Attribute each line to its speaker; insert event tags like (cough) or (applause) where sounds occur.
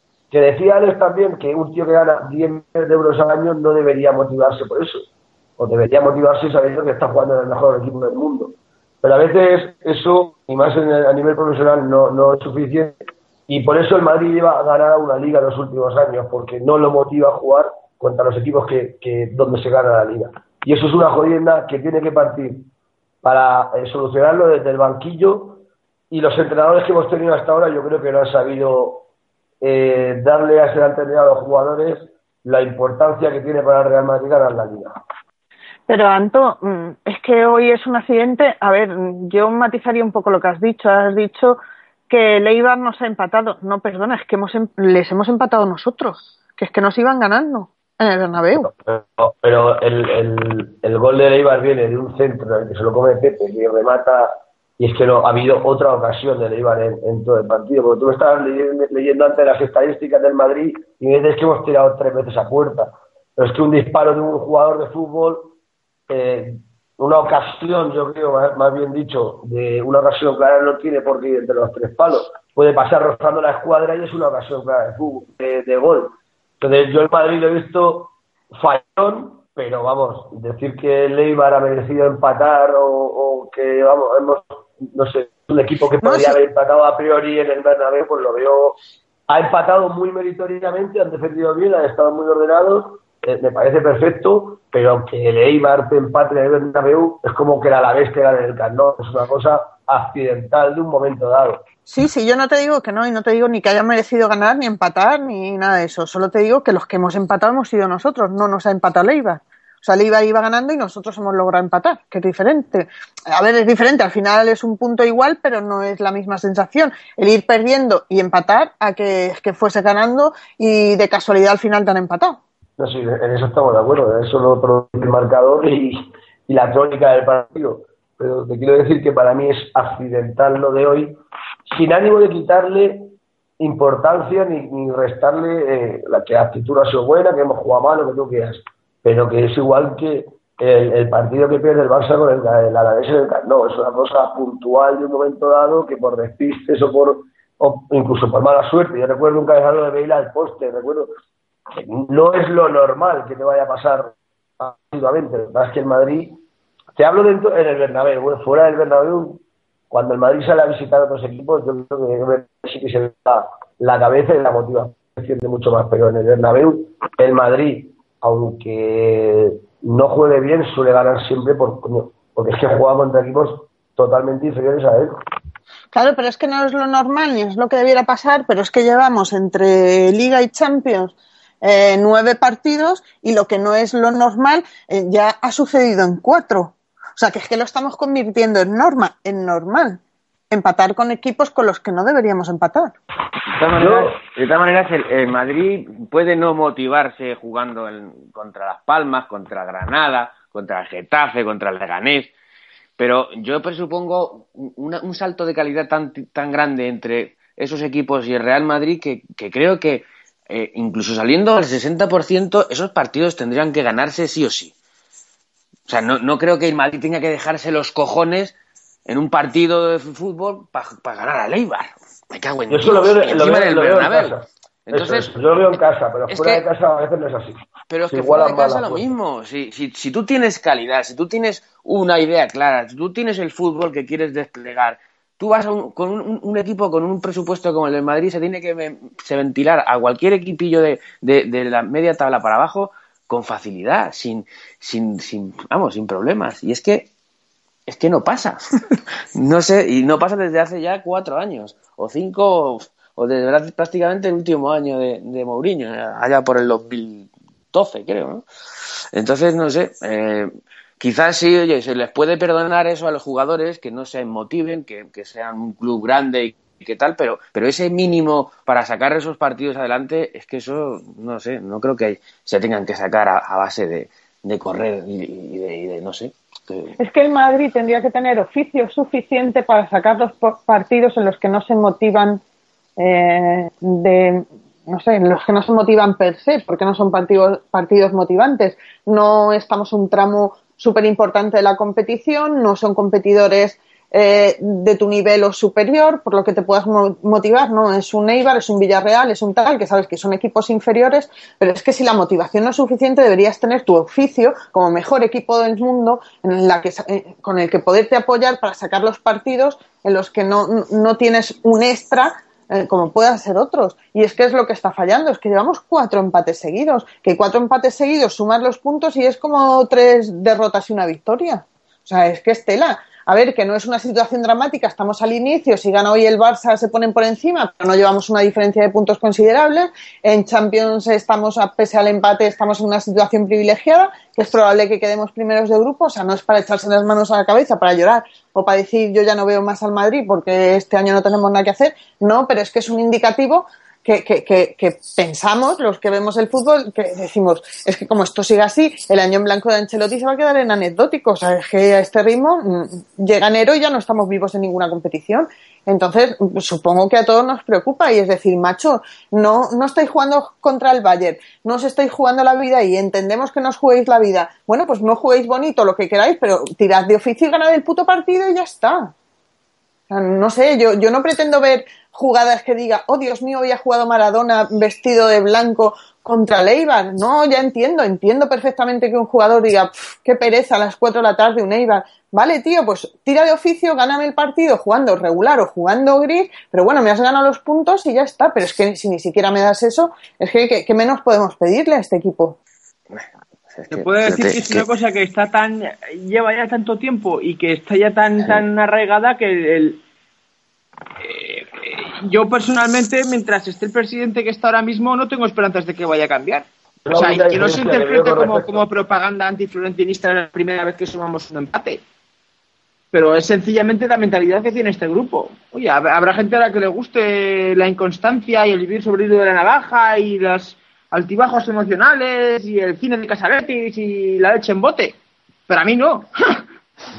Speaker 1: Que decía Alex también que un tío que gana 10 millones de euros al año no debería motivarse por eso, o debería motivarse sabiendo que está jugando en el mejor equipo del mundo. Pero a veces eso, y más a nivel profesional, no, no es suficiente. Y por eso el Madrid lleva a ganar una liga en los últimos años, porque no lo motiva a jugar contra los equipos que, que donde se gana la liga. Y eso es una jodienda que tiene que partir para eh, solucionarlo desde el banquillo. Y los entrenadores que hemos tenido hasta ahora, yo creo que no han sabido eh, darle a ese entender a los jugadores la importancia que tiene para el Real Madrid ganar la liga.
Speaker 2: Pero Anto, mm, es que hoy es un accidente. A ver, yo matizaría un poco lo que has dicho. Has dicho que el Eibar nos ha empatado. No, perdona, es que hemos, em, les hemos empatado nosotros. Que es que nos iban ganando en el Bernabéu.
Speaker 1: Pero, el, el, el, gol de Eibar viene de un centro que se lo come Pepe y remata. Y es que no ha habido otra ocasión de Eibar en, todo el partido. Porque tú estabas leyendo, leyendo antes las estadísticas del Madrid y me dices que hemos tirado tres veces a puerta. Pero es que un disparo de un jugador de fútbol eh, una ocasión, yo creo, más, bien dicho, de una ocasión clara no tiene por qué ir entre los tres palos. Puede pasar rozando la escuadra y es una ocasión clara de, fútbol, de, gol. Entonces, yo en Madrid lo he visto fallón, pero vamos, decir que el Eibar ha merecido empatar o, que, vamos, hemos, no sé, un equipo que podría haber empatado a priori en el Bernabéu, pues lo veo. Ha empatado muy meritoriamente, han defendido bien, han estado muy ordenados eh, me parece perfecto, pero que el Eibar te empate en el es como que la bestia del Camp es una cosa accidental de un momento dado.
Speaker 2: Sí, sí, yo no te digo que no, y no te digo ni que haya merecido ganar, ni empatar, ni nada de eso. Solo te digo que los que hemos empatado hemos sido nosotros, no nos ha empatado el Eibar. O sea, el Eibar iba ganando y nosotros hemos logrado empatar, que es diferente. A ver, es diferente, al final es un punto igual, pero no es la misma sensación. El ir perdiendo y empatar a que, que fuese ganando y de casualidad al final te han empatado.
Speaker 1: No, sí, en eso estamos de acuerdo. Eso lo produce el marcador y, la crónica del partido. Pero te quiero decir que para mí es accidental lo de hoy, sin ánimo de quitarle importancia ni, restarle eh, la que la actitud ha sido buena, que hemos jugado mal, lo que tú quieras. Pero que es igual que el, partido que pierde el Barça con el, el Alavés en el No, es una cosa puntual de un momento dado que por despistes o por o incluso por mala suerte. Yo recuerdo un cabezado de Bale al poste, recuerdo no es lo normal que te vaya a pasar activamente. Más que el Madrid, te hablo dentro en el Bernabéu, fuera del Bernabéu, cuando el Madrid sale a visitar a otros equipos, yo creo que sí que se da la cabeza y la motivación siente mucho más. Pero en el Bernabéu, el Madrid, aunque no juegue bien, suele ganar siempre por, porque es que juega contra equipos totalmente inferiores a él.
Speaker 2: Claro, pero es que no es lo normal ni es lo que debiera pasar, pero es que llevamos entre Liga y Champions eh, nueve partidos y lo que no es lo normal eh, ya ha sucedido en cuatro. O sea, que es que lo estamos convirtiendo en norma, en normal. Empatar con equipos con los que no deberíamos empatar.
Speaker 3: De todas maneras, el, Madrid puede no motivarse jugando contra Las Palmas, contra Granada, contra el Getafe, contra el Leganés, pero yo presupongo un salto de calidad tan, tan grande entre esos equipos y el Real Madrid que creo que eh, incluso saliendo al 60%, esos partidos tendrían que ganarse sí o sí. O sea, no, no creo que el Madrid tenga que dejarse los cojones en un partido de fútbol para ganar a Leibar. Me cago en
Speaker 1: Yo lo veo, en casa. Entonces, yo lo veo en casa, pero fuera de casa a veces no es así.
Speaker 3: Pero es que fuera de casa lo mismo. Si, si, si tú tienes calidad, si tú tienes una idea clara, si tú tienes el fútbol que quieres desplegar, tú vas con un, equipo con un presupuesto como el del Madrid, se tiene que ventilar a cualquier equipillo de, la media tabla para abajo con facilidad, sin, sin, sin, vamos, sin problemas. Y es que, es que no pasa. (laughs) no sé, y no pasa desde hace ya cuatro años, o cinco, o desde prácticamente el último año de, de Mourinho, allá por el 2012, creo, ¿no? Entonces, no sé, eh, Quizás sí, oye, se les puede perdonar eso a los jugadores, que no se motiven, que, sean un club grande y qué tal, pero, pero ese mínimo para sacar esos partidos adelante, es que eso, no sé, no creo que se tengan que sacar a, base de, correr y de, no sé.
Speaker 2: Es que el Madrid tendría que tener oficio suficiente para sacar los partidos en los que no se motivan eh, de, no sé, los que no se motivan per se, porque no son partidos, partidos motivantes. No estamos un tramo súper importante de la competición, no son competidores eh, de tu nivel o superior, por lo que te puedas motivar, ¿no? Es un Eibar, es un Villarreal, es un tal, que sabes que son equipos inferiores, pero es que si la motivación no es suficiente, deberías tener tu oficio como mejor equipo del mundo en la que, eh, con el que poderte apoyar para sacar los partidos en los que no, no tienes un extra eh, como puedan ser otros. Y es que es lo que está fallando, es que llevamos cuatro empates seguidos, que cuatro empates seguidos sumar los puntos y es como tres derrotas y una victoria. O sea, es que es tela a ver, que no es una situación dramática, estamos al inicio, si gana hoy el Barça se ponen por encima, pero no llevamos una diferencia de puntos considerable. En Champions estamos, pese al empate, estamos en una situación privilegiada, que es probable que quedemos primeros de grupo, o sea, no es para echarse las manos a la cabeza, para llorar o para decir yo ya no veo más al Madrid porque este año no tenemos nada que hacer, no, pero es que es un indicativo que, que, que, pensamos, los que vemos el fútbol, que decimos, es que como esto sigue así, el año en blanco de Ancelotti se va a quedar en anecdótico. O sea, es que a este ritmo mm, llega enero y ya no estamos vivos en ninguna competición. Entonces, supongo que a todos nos preocupa y es decir, macho, no, no estáis jugando contra el Bayern, no os estáis jugando la vida y entendemos que no os juguéis la vida. Bueno, pues no juguéis bonito lo que queráis, pero tirad de oficio y ganad el puto partido y ya está. no sé, yo, yo no pretendo ver jugadas que diga, oh Dios mío, hoy ha jugado Maradona vestido de blanco contra Leibar. No, ya entiendo, entiendo perfectamente que un jugador diga, qué pereza a las 4 de la tarde un Eibar. Vale, tío, pues tira de oficio, gáname el partido jugando regular o jugando gris, pero bueno, me has ganado los puntos y ya está. Pero es que si ni siquiera me das eso, es que ¿qué, menos podemos pedirle a este equipo?
Speaker 4: Te puedo decir que es una cosa que está tan lleva ya tanto tiempo y que está ya tan tan arraigada que el, eh, yo personalmente, mientras esté el presidente que está ahora mismo, no tengo esperanzas de que vaya a cambiar. O sea, y que no se interprete como, como propaganda antiflorentinista la primera vez que sumamos un empate. Pero es sencillamente la mentalidad que tiene este grupo. Oye, habrá gente a la que le guste la inconstancia y el vivir sobre el hilo de la navaja y los altibajos emocionales y el cine de Casabetis y la leche en bote. Pero a mí no.